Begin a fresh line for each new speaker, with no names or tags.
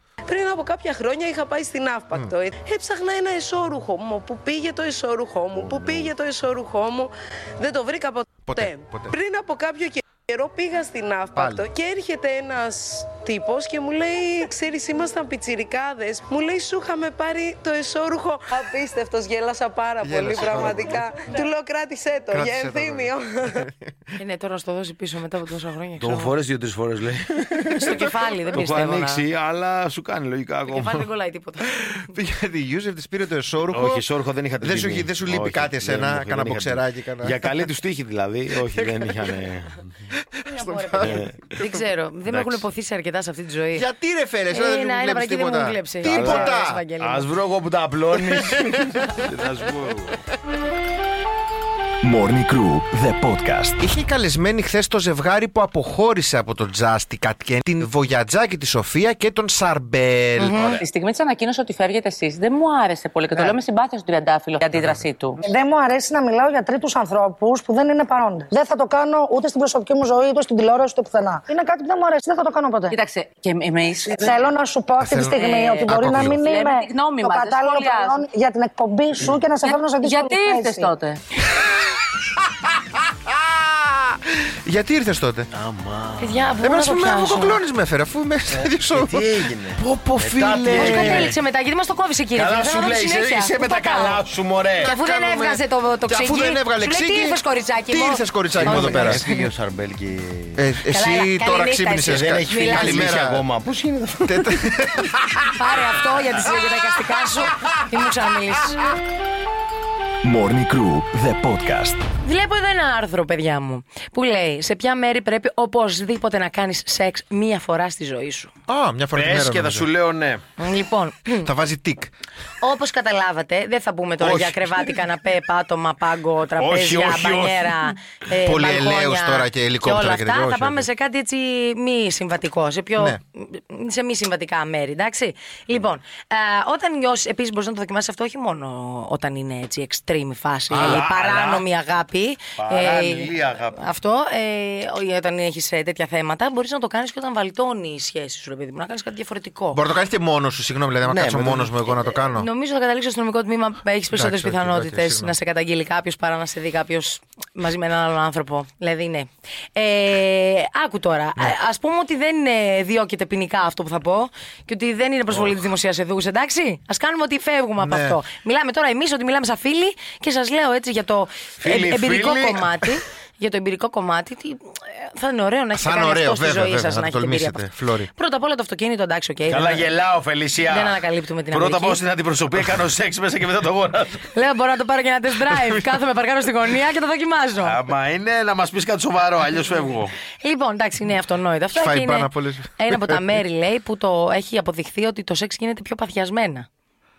Πριν από κάποια χρόνια είχα πάει στην Αύπακτο. Έψαχνα ένα εσώρουχο μου. Πού πήγε το εσώρουχό μου, πού πήγε το εσώρουχό μου. Δεν το βρήκα ποτέ.
ναι. Ποτέ, ποτέ.
Πριν από κάποιο καιρό πήγα στην Αύπακτο
Πάλι.
και έρχεται ένας τύπος και μου λέει: Ξέρει, ήμασταν πιτσιρικάδες. Μου λέει: Σου είχαμε πάρει το εσώρουχο. Απίστευτος, γέλασα πάρα πολύ,
Γέλασε πάρα
πραγματικά. Του λέω: Κράτησέ το, για
Κράτησε το, ναι.
ενθύμιο.
Ε, Ναι, τώρα να σου το δώσει πίσω μετά από τόσα χρόνια.
Το
ξέρω
έχω
ναι. εγώ.
φορέσει δύο-τρει φορέ, λέει.
Στο κεφάλι, δεν
Το έχω
πιστεύω. να-
ανοίξει, αλλά σου κάνει λογικά
Το
ακόμα.
κεφάλι δεν κολλάει τίποτα.
Γιατί η Γιούσεφ τη πήρε το εσόρουχο.
Όχι, σόρχο δεν είχα την
δεν σου,
τιμή.
δεν σου λείπει
Όχι,
κάτι
δεν-
εσένα,
δεν
κανένα
είχα την-
μποξεράκι, κανένα.
Για καλή του τύχη δηλαδή. Όχι, δεν είχαν. ε,
Δεν ξέρω. Δεν με έχουν υποθήσει αρκετά σε αυτή τη ζωή.
Γιατί ρε φέρε,
Ε,
δεν
να,
μου
είναι
κλέψεις
βρακίδι μου
τίποτα.
μου κλέψει. Καλά,
Τίποτα!
Ευαγγέλη μου.
Α βρω εγώ που τα απλώνει. Θα σου πω. εγώ.
Morning Crew, the podcast.
Είχε καλεσμένη χθε το ζευγάρι που αποχώρησε από τον Τζάστι Κατκέν, την Βοιατζάκη τη Σοφία και τον Σαρμπέλ.
Τη στιγμή τη ανακοίνωση ότι φεύγετε εσεί δεν μου άρεσε πολύ
Ναι.
και το λέω με συμπάθεια στον Τριαντάφυλλο η αντίδρασή του.
Δεν μου αρέσει να μιλάω για τρίτου ανθρώπου που δεν είναι παρόντε. Δεν θα το κάνω ούτε στην προσωπική μου ζωή, ούτε στην τηλεόραση, ούτε πουθενά. Είναι κάτι που δεν μου αρέσει, δεν θα το κάνω ποτέ.
Κοίταξε, και εμεί.
Θέλω να σου πω αυτή τη
Θέλω-
στιγμή
Ε,
ότι μπορεί
άκου
να
λίγο.
μην
Λέμε
είμαι
τη γνώμη
το
μας, δεν
κατάλληλο
σχολιάζω.
προϊόν για την εκπομπή σου και να σε φέρνω σε δύσκολη
Γιατί ήρθε
θέση.
τότε.
Γιατί ήρθε τότε.
Ε,
Παιδιά, πού να
Εμένα
το
σου με
πιάσω. Ε,
αβοκοκλώνει με έφερε, αφού είμαι στο ίδιο σώμα.
τι έγινε?
Πω πω
Μετά τι
φίλε. Ε,
Πώς
έγινε?
κατέληξε μετά, γιατί μας το κόβησε κύριε.
Καλά
Θέλω
σου
να δω τη
λέει, είσαι-
συνέχεια.
είσαι
Πού
με τα
πάω.
καλά σου, μωρέ.
Και αφού δεν
κάνουμε.
έβγαζε το, το
Και αφού
ξύκι,
δεν έβγαλε
σου λέει,
ξύκι,
Τι ήρθες κοριτσάκι
τι
μου.
ήρθες, κοριτσάκι μου, εδώ
Όχι,
πέρα.
παιδιά.
Έφυγε ο Σαρμπέλ και.
Ε,
Καλά,
εσύ τώρα
καλή
ξύπνησε.
νύχτα,
Δεν έχει φύγει
Μιλάς.
καλημέρα ακόμα. Πώ γίνεται αυτό.
Πάρε αυτό για, τις, για τα εικαστικά σου. Μην μου ξαναμιλήσεις.
Morning Crew, the podcast.
Βλέπω εδώ ένα άρθρο, παιδιά μου, που λέει σε ποια μέρη πρέπει οπωσδήποτε να κάνεις σεξ μία φορά στη ζωή σου.
Α, μια φορά την
Πε
μέρα.
και θα
νομίζω.
σου λέω ναι.
Λοιπόν,
Θα βάζει τικ.
Όπω καταλάβατε, δεν θα πούμε τώρα
Όχι.
για κρεβάτι, καναπέ, πάτωμα, πάγκο, τραπέζια,
όχι, όχι.
μπανιέρα. Ε,
Πολύ
μπαλκόνια
ελαίος τώρα και ελικόπτερα
όλα
και
αυτά.
τέτοια.
θα
Όχι,
πάμε
όχι.
σε κάτι έτσι μη συμβατικό, σε, πιο,
Ναι.
σε μη συμβατικά μέρη, εντάξει. Λοιπόν, ε, όταν νιώσει, επίση μπορεί να το δοκιμάσει αυτό όχι μόνο όταν είναι έτσι extreme φάση,
Αλλά,
η παράνομη αγάπη. ε,
Παράλληλη αγάπη.
Αυτό, ε, όταν έχει τέτοια θέματα, μπορεί να το κάνει και όταν βαλτώνει η σχέση σου, ρε παιδί μου, να κάνει κάτι διαφορετικό.
Μπορώ να το κάνει και μόνο σου, συγγνώμη, δηλαδή, άμα
Ναι,
κάτσω
με το- Ε,
μόνο μου εγώ να το κάνω.
Νομίζω θα καταλήξει στο αστυνομικό τμήμα. Έχει περισσότερε
οκ,
πιθανότητε
εντάξει, συγγνώμη.
να σε καταγγείλει κάποιο παρά να σε δει κάποιο μαζί με έναν άλλον άνθρωπο. Δηλαδή, ναι. Ε, άκου τώρα.
Ναι.
Α πούμε ότι δεν ε, διώκεται ποινικά αυτό που θα πω και ότι δεν είναι προσβολή τη δημοσία εδού, εντάξει. Α κάνουμε ότι φεύγουμε από
Ναι.
αυτό. Μιλάμε τώρα εμεί ότι μιλάμε σαν φίλοι και σα λέω έτσι για το
Φίλοι,
ε, εμπειρικό
φίλοι.
κομμάτι. για το εμπειρικό κομμάτι, τι, ε, θα είναι ωραίο να έχει
Θα είναι
κάνει
ωραίο,
αυτό στη
βέβαια,
ζωή
βέβαια.
σα
Θα
να
το
έχει εμπειρία. από
τολμήσετε,
αυτό.
Φλόρη.
Πρώτα απ' όλα το αυτοκίνητο, εντάξει, οκ.
Καλά
δεν-
γελάω, Φελισιά.
Δεν ανακαλύπτουμε την
Πρώτα
Αμερική.
πάω στην αντιπροσωπεία, κάνω σεξ μέσα και μετά το γονάτο.
Λέω μπορώ να το πάρω και ένα test drive. Κάθομαι παρκάρω στη γωνία και το δοκιμάζω.
Άμα είναι να μα πει κάτι σοβαρό, αλλιώ φεύγω.
Λοιπόν, εντάξει, είναι αυτονόητο αυτό.
Έχει φάει
και είναι
πάνω από όλες.
ένα από τα μέρη, λέει, που το έχει αποδειχθεί ότι το σεξ γίνεται πιο παθιασμένα.